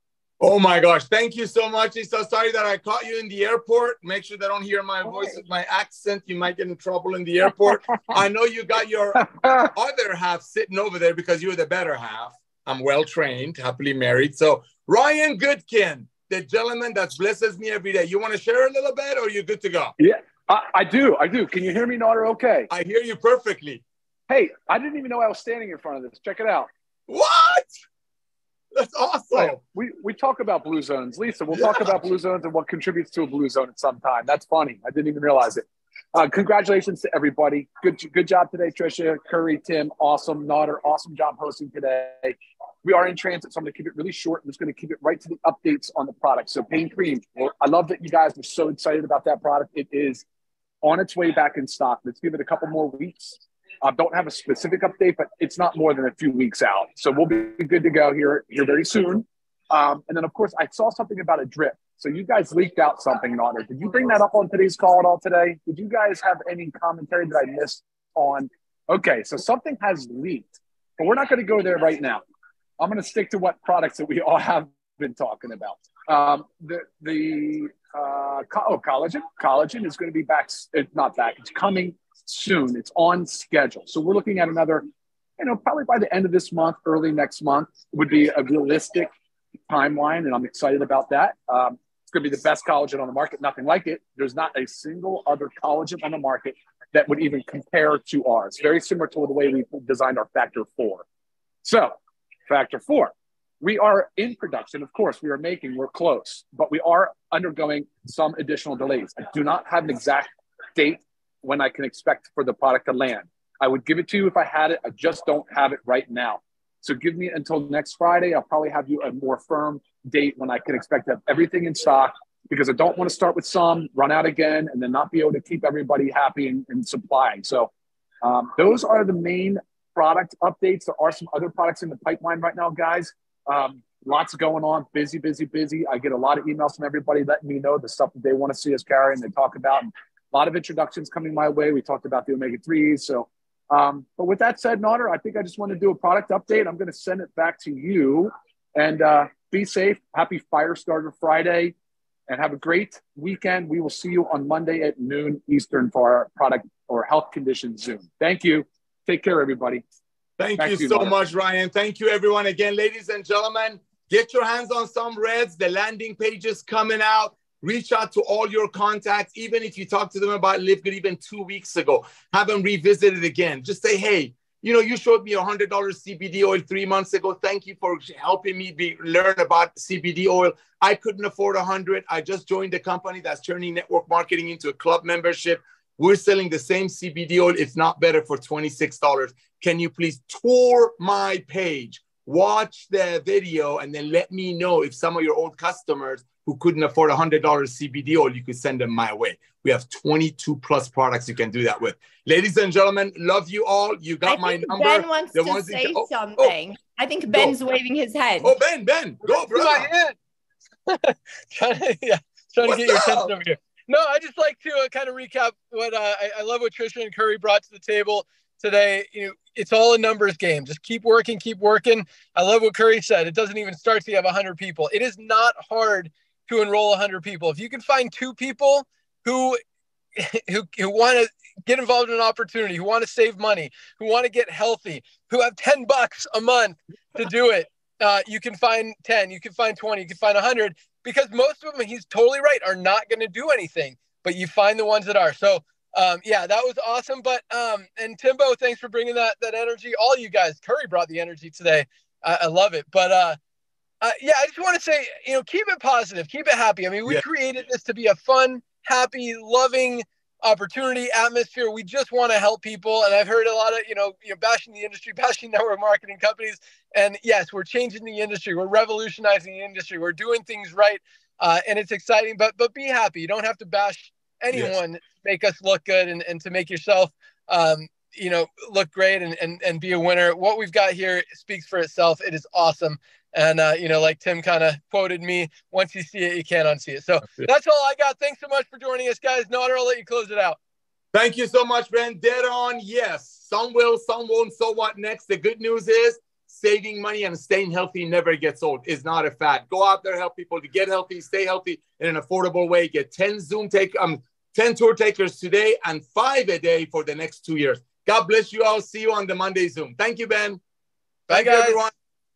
Oh my gosh. Thank you so much. Lisa. Sorry that I caught you in the airport. Make sure they don't hear my voice with my accent. You might get in trouble in the airport. I know you got your other half sitting over there because you're the better half. I'm well trained, happily married. So, Ryan Goodkin, the gentleman that blesses me every day. You want to share a little bit or are you good to go? Yeah, I, I do. I do. Can you hear me, Nader? Okay. I hear you perfectly. Hey, I didn't even know I was standing in front of this. Check it out. What? That's awesome. we, we talk about blue zones. Lisa, we'll yeah. talk about blue zones and what contributes to a blue zone at some time. That's funny. I didn't even realize it. Uh, congratulations to everybody. Good, good job today, Trisha, Curry, Tim. Awesome, Nader. Awesome job hosting today. We are in transit, so I'm going to keep it really short. I'm just going to keep it right to the updates on the product. So, Pain Cream. I love that you guys were so excited about that product. It is on its way back in stock. Let's give it a couple more weeks. I don't have a specific update, but it's not more than a few weeks out. So we'll be good to go here here very soon. Um, and then, of course, I saw something about a drip. So you guys leaked out something it. Did you bring that up on today's call at all today? Did you guys have any commentary that I missed on? Okay, so something has leaked, but we're not going to go there right now. I'm going to stick to what products that we all have been talking about. Um, the the uh, co- oh collagen collagen is going to be back. It's not back. It's coming soon. It's on schedule. So we're looking at another, you know, probably by the end of this month, early next month would be a realistic timeline, and I'm excited about that. Um, it's going to be the best collagen on the market. Nothing like it. There's not a single other collagen on the market that would even compare to ours. Very similar to the way we designed our Factor Four. So, Factor Four, we are in production. Of course, we are making. We're close, but we are undergoing some additional delays. I do not have an exact date when I can expect for the product to land. I would give it to you if I had it. I just don't have it right now. So give me until next Friday. I'll probably have you a more firm date when I can expect to have everything in stock because I don't want to start with some, run out again, and then not be able to keep everybody happy and, and supplying. So um, those are the main product updates. There are some other products in the pipeline right now, guys. Um, lots going on, busy, busy, busy. I get a lot of emails from everybody letting me know the stuff that they want to see us carry and they talk about. And a lot of introductions coming my way. We talked about the omega 3s. So, um, but with that said, Nader, I think I just want to do a product update. I'm going to send it back to you and uh, be safe. Happy Firestarter Friday and have a great weekend. We will see you on Monday at noon Eastern for our product or health condition Zoom. Thank you. Take care, everybody. Thank you, you so much, Ryan. Thank you, everyone. Again, ladies and gentlemen, get your hands on some reds. The landing page is coming out reach out to all your contacts, even if you talked to them about Live Good even two weeks ago, have them revisit it again. Just say, hey, you know, you showed me a hundred dollars CBD oil three months ago. Thank you for helping me be learn about CBD oil. I couldn't afford a hundred. I just joined a company that's turning network marketing into a club membership. We're selling the same CBD oil, if not better, for $26. Can you please tour my page, watch the video, and then let me know if some of your old customers who couldn't afford $100 CBD oil, you could send them my way. We have 22 plus products you can do that with. Ladies and gentlemen, love you all. You got my number. Ben wants the to say oh, oh, something. Oh, I think Ben's go. waving his head. Oh, Ben, Ben, go, brother. trying to, yeah, trying What's to get your attention over here. No, I just like to uh, kind of recap what uh, I, I love what Trisha and Curry brought to the table today. You know, it's all a numbers game. Just keep working, keep working. I love what Curry said. It doesn't even start till you have 100 people. It is not hard to enroll 100 people. If you can find two people who who, who want to get involved in an opportunity, who want to save money, who want to get healthy, who have 10 bucks a month to do it, uh, you can find 10, you can find 20, you can find 100 because most of them, he's totally right, are not going to do anything, but you find the ones that are. So, um, yeah, that was awesome. But, um, and Timbo, thanks for bringing that, that energy. All you guys, Curry brought the energy today. I, I love it. But, uh, uh, yeah, I just want to say, you know, keep it positive, keep it happy. I mean, we yeah. created this to be a fun, happy, loving opportunity atmosphere. We just want to help people, and I've heard a lot of, you know, you know, bashing the industry, bashing network marketing companies. And yes, we're changing the industry, we're revolutionizing the industry, we're doing things right, uh, and it's exciting. But but be happy. You don't have to bash anyone, yes. make us look good, and and to make yourself. Um, you know, look great and, and, and be a winner. What we've got here speaks for itself. It is awesome. And, uh, you know, like Tim kind of quoted me, once you see it, you can't unsee it. So that's all I got. Thanks so much for joining us, guys. Nader, I'll let you close it out. Thank you so much, Ben. Dead on. Yes. Some will, some won't. So what next? The good news is saving money and staying healthy never gets old. Is not a fad. Go out there, help people to get healthy, stay healthy in an affordable way. Get 10 Zoom take um 10 tour takers today and five a day for the next two years. God bless you all. See you on the Monday Zoom. Thank you, Ben. Bye, Thank guys. You, everyone.